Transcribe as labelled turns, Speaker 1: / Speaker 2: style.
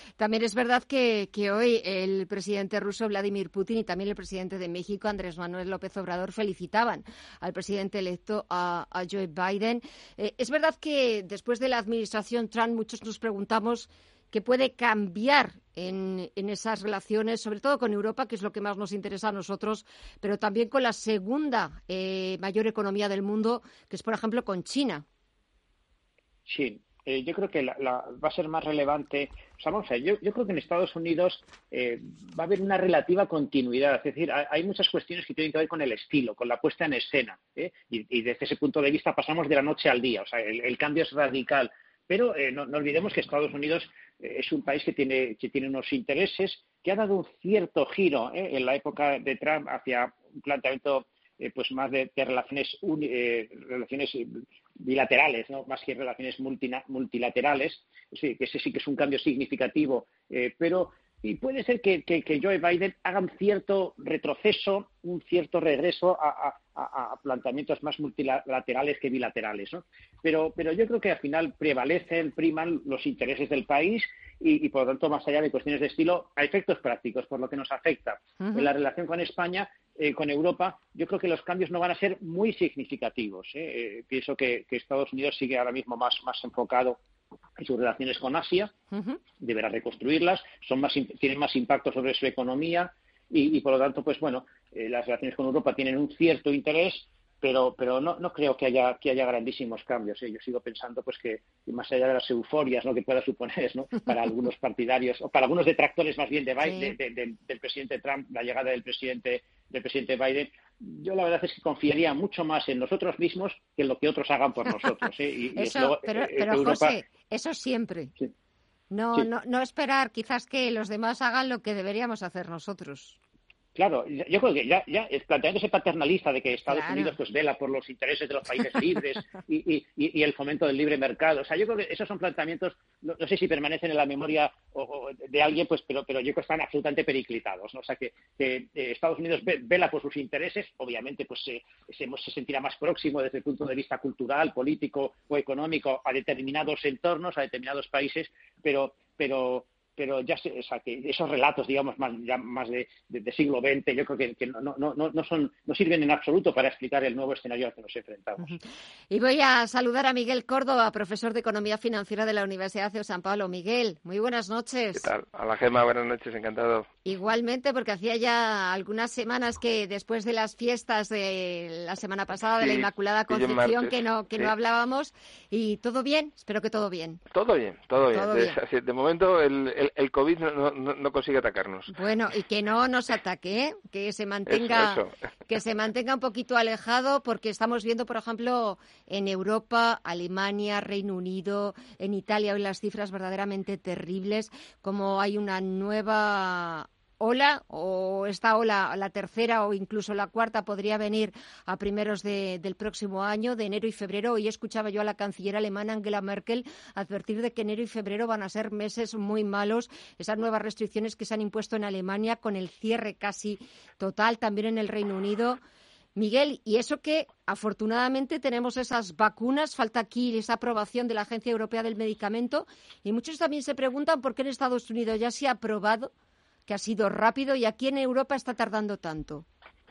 Speaker 1: También es verdad que, hoy el presidente ruso Vladimir Putin y también el presidente de México Andrés Manuel López Obrador felicitaban al presidente electo a, Joe Biden. Eh, es verdad que después de la administración Trump muchos nos preguntamos qué puede cambiar en, esas relaciones, sobre todo con Europa, que es lo que más nos interesa a nosotros, pero también con la segunda eh, mayor economía del mundo, que es, por ejemplo, con China.
Speaker 2: Sí, eh, yo creo que va a ser más relevante. O sea, vamos a ver, yo, creo que en Estados Unidos eh, va a haber una relativa continuidad. Es decir, hay, muchas cuestiones que tienen que ver con el estilo, con la puesta en escena. Y, desde ese punto de vista pasamos de la noche al día. O sea, el, cambio es radical. Pero no, olvidemos que Estados Unidos es un país que tiene, que tiene unos intereses, que ha dado un cierto giro ¿eh? en la época de Trump hacia un planteamiento eh, pues más de, relaciones, eh, relaciones bilaterales, ¿no? más que relaciones multilaterales. Sí, que ese sí que es un cambio significativo, pero y puede ser que, Joe Biden haga un cierto retroceso, un cierto regreso a, planteamientos más multilaterales que bilaterales. ¿no? Pero, pero yo creo que al final prevalecen, priman los intereses del país y, por lo tanto, más allá de cuestiones de estilo, a efectos prácticos, por lo que nos afecta. En la relación con España, eh, con Europa, yo creo que los cambios no van a ser muy significativos. ¿eh? Eh, pienso que, Estados Unidos sigue ahora mismo más, más enfocado en sus relaciones con Asia, deberá reconstruirlas, son más, tienen más impacto sobre su economía y, por lo tanto, pues bueno, eh, las relaciones con Europa tienen un cierto interés, pero, pero no, no creo que haya, que haya grandísimos cambios. ¿eh? Yo sigo pensando pues que más allá de las euforias ¿no? que pueda suponer ¿no? para algunos partidarios o para algunos detractores más bien de, Biden, del presidente Trump, la llegada del presidente, del presidente Biden, yo la verdad es que confiaría mucho más en nosotros mismos que en lo que otros hagan por nosotros. ¿eh?
Speaker 1: eso, pero, pero José, eso siempre. No, no, no esperar quizás que los demás hagan lo que deberíamos hacer nosotros.
Speaker 2: Claro, yo creo que ya, ya planteando ese paternalista de que Estados Unidos pues vela por los intereses de los países libres y, y, el fomento del libre mercado. O sea, yo creo que esos son planteamientos, no, sé si permanecen en la memoria de alguien, pues, pero, pero yo creo que están absolutamente periclitados. ¿no? O sea, que, eh, Estados Unidos vela por sus intereses, obviamente, pues se, se, sentirá más próximo desde el punto de vista cultural, político o económico a determinados entornos, a determinados países, pero, pero pero ya sé, o que esos relatos, digamos, más, ya más de, siglo XX, yo creo que, no, no, no, son, no sirven en absoluto para explicar el nuevo escenario al que nos enfrentamos.
Speaker 1: Y voy a saludar a Miguel Córdoba, profesor de Economía Financiera de la Universidad de San Pablo. Miguel, muy buenas noches.
Speaker 3: ¿Qué tal? A la Gema, buenas noches, encantado.
Speaker 1: Igualmente, porque hacía ya algunas semanas que después de las fiestas de la semana pasada de la Inmaculada Concepción que no que no hablábamos y todo bien, espero que todo bien.
Speaker 3: Todo bien, todo bien. de, momento el, el, COVID no, consigue atacarnos.
Speaker 1: Bueno, y que no nos ataque, ¿eh? que se mantenga que se mantenga un poquito alejado porque estamos viendo, por ejemplo, en Europa, Alemania, Reino Unido, en Italia hoy las cifras verdaderamente terribles, como hay una nueva ola o esta ola, la tercera o incluso la cuarta, podría venir a primeros del próximo año, de enero y febrero. Hoy escuchaba yo a la canciller alemana Angela Merkel advertir de que enero y febrero van a ser meses muy malos. Esas nuevas restricciones que se han impuesto en Alemania con el cierre casi total, también en el Reino Unido. Miguel, y eso que afortunadamente tenemos esas vacunas, falta aquí esa aprobación de la Agencia Europea del Medicamento y muchos también se preguntan por qué en Estados Unidos ya se ha aprobado que ha sido rápido y aquí en Europa está tardando tanto?